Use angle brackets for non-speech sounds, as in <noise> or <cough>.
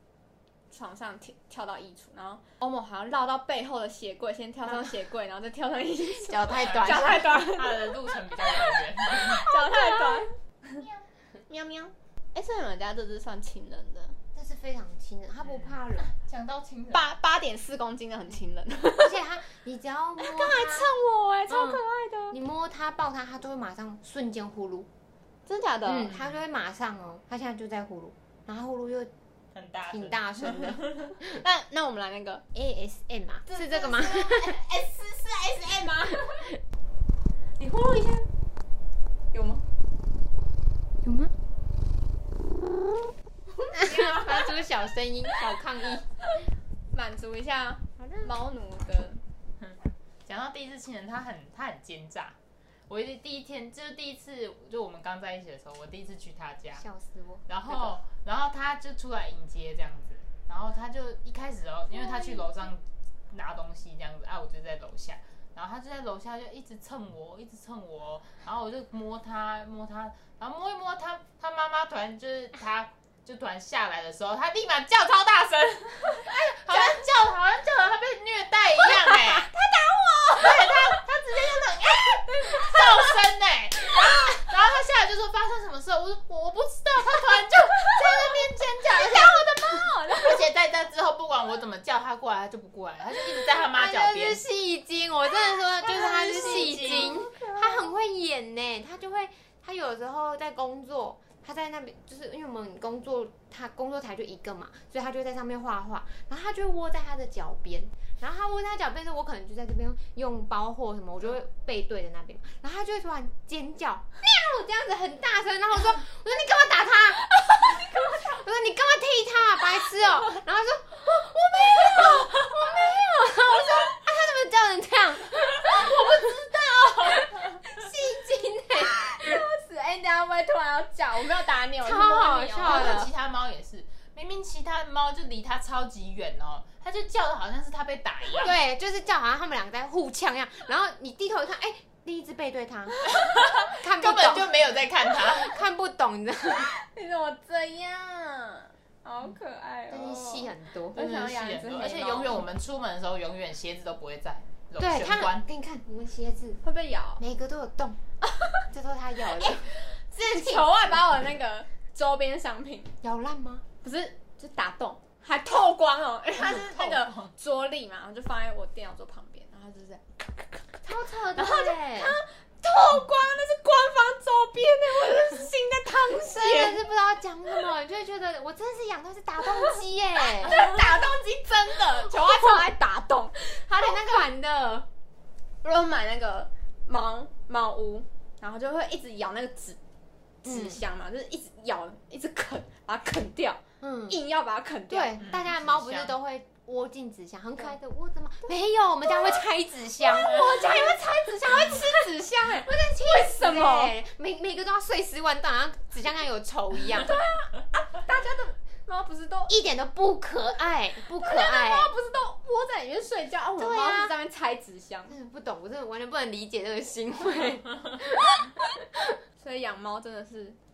床上跳跳到衣橱，然后欧某好像绕到背后的鞋柜，先跳上鞋柜，然后再跳上衣橱。嗯脚太 <laughs> 短，脚太短，他的路程比较遥远。脚太短。喵喵。哎，所以你们家这只算亲人的，这是非常亲的，它不 <laughs> 怕冷， <laughs> 讲到亲人，八八点四公斤的很亲人，蹭而且它你只要摸它，我哎，超可爱的，你摸它抱它，它就会马上瞬间呼噜，真假的？嗯，它就会马上哦，它现在就在呼噜，然后呼噜又很大声挺，大声的 <laughs> 那那我们来那个， ，ASM 啊，是这个吗？ S 是 S M 吗？你呼噜一下，有吗？有 <laughs> 吗？发出小声音，好抗议。满足一下猫奴的，讲到第一次亲人，他很他很奸诈。我一直第一天就是第一次，就我们刚在一起的时候，我第一次去他家， <laughs> 笑死我！然后然后他就出来迎接这样子，然后他就一开始哦，因为他去楼上拿东西这样子，啊，我就在楼下，然后他就在楼下就一直蹭我，一直蹭我，然后我就摸他摸他，然后摸一摸他，他妈妈突然就是他。就突然下来的时候，他立马叫超大 <laughs> 声，哎，好像叫，好像叫了他被虐待一样哎、他打我，对他，他直接就冷哎，叫声哎、然后他下来就说发生什么事，我说我不知道，他突然就在那边尖叫，而且我的猫，而且在那之后，不管我怎么叫他过来，他就不过来，他就一直在他妈脚他就边是。戏精，我真的 <laughs> 说，就是他是戏他是戏精精，他很会演呢，他就会，他有时候在工作。他在那边，就是因为我们工作，他工作台就一个嘛，所以他就会在上面画画，然后他就会窝在他的脚边，然后他窝在他脚边的时候，我可能就在这边用包或什么，我就会背对着那嗯边，然后他就会突然尖叫，喵这样子很大声，然后我说，我说你干嘛打他？我说你干嘛踢他、白痴哦、然后他说我我没有，我没有。我说啊，他怎么叫成这样？我不知道，戏精哎，死哎，你等下会不会突然要叫？我没有打你，我超好是摸笑你哦然的后。其他猫也是，明明其他猫就离它超级远哦，它就叫的好像是它被打一样。对，就是叫好像他们两个在互呛一样。然后你低头一看，哎、另一只背对 <laughs> 他，看不 <laughs> 根本就懂，没有在看 <laughs> 它，看不懂，你知道吗？你怎么这样？好可爱哦最近戏很多。我想要养一只很多，黑而且猫永远我们出门的时候，永远鞋子都不会在，有 <laughs> 对玄他关，给你看我们鞋子，会被咬。每个都有洞，这都是他咬 <laughs> 的，之前球外把我那个周边商品咬烂吗？不是就打洞，还透光 <laughs> 哦，因为它是那透个光桌立嘛，然后就放在我电脑桌旁边，然后它就是这样超扯的欸耶， <laughs> 透光，那是官方周边呢，我是新的汤 <laughs> 真鞋，的是不知道讲什么，你就会觉得我真的是养到是打洞欸机耶， <laughs> 打洞机真 <laughs> 的，球外超爱打洞，他的 <laughs> 那个玩的。如果买那个猫猫屋，然后就会一直咬那个纸纸箱嘛，就是一直咬，一直啃，把它啃掉，嗯，硬要把它啃掉。对，大家的纸猫不是箱都会窝进纸箱，很可爱的窝着吗？没有，我们家会拆纸箱，啊我家也会拆纸箱，还会吃纸 <laughs> 箱哎、欸，为什么哎 <laughs> 每每个都要碎尸万段，好像纸箱像有仇一样。大家的猫猫不是都一点都不可爱，不可那爱。猫不是都窝在里面睡觉，啊，我的对猫啊是在那边拆纸箱，真的不懂，我真的完全不能理解这个行 <laughs> 为。所以养猫真的是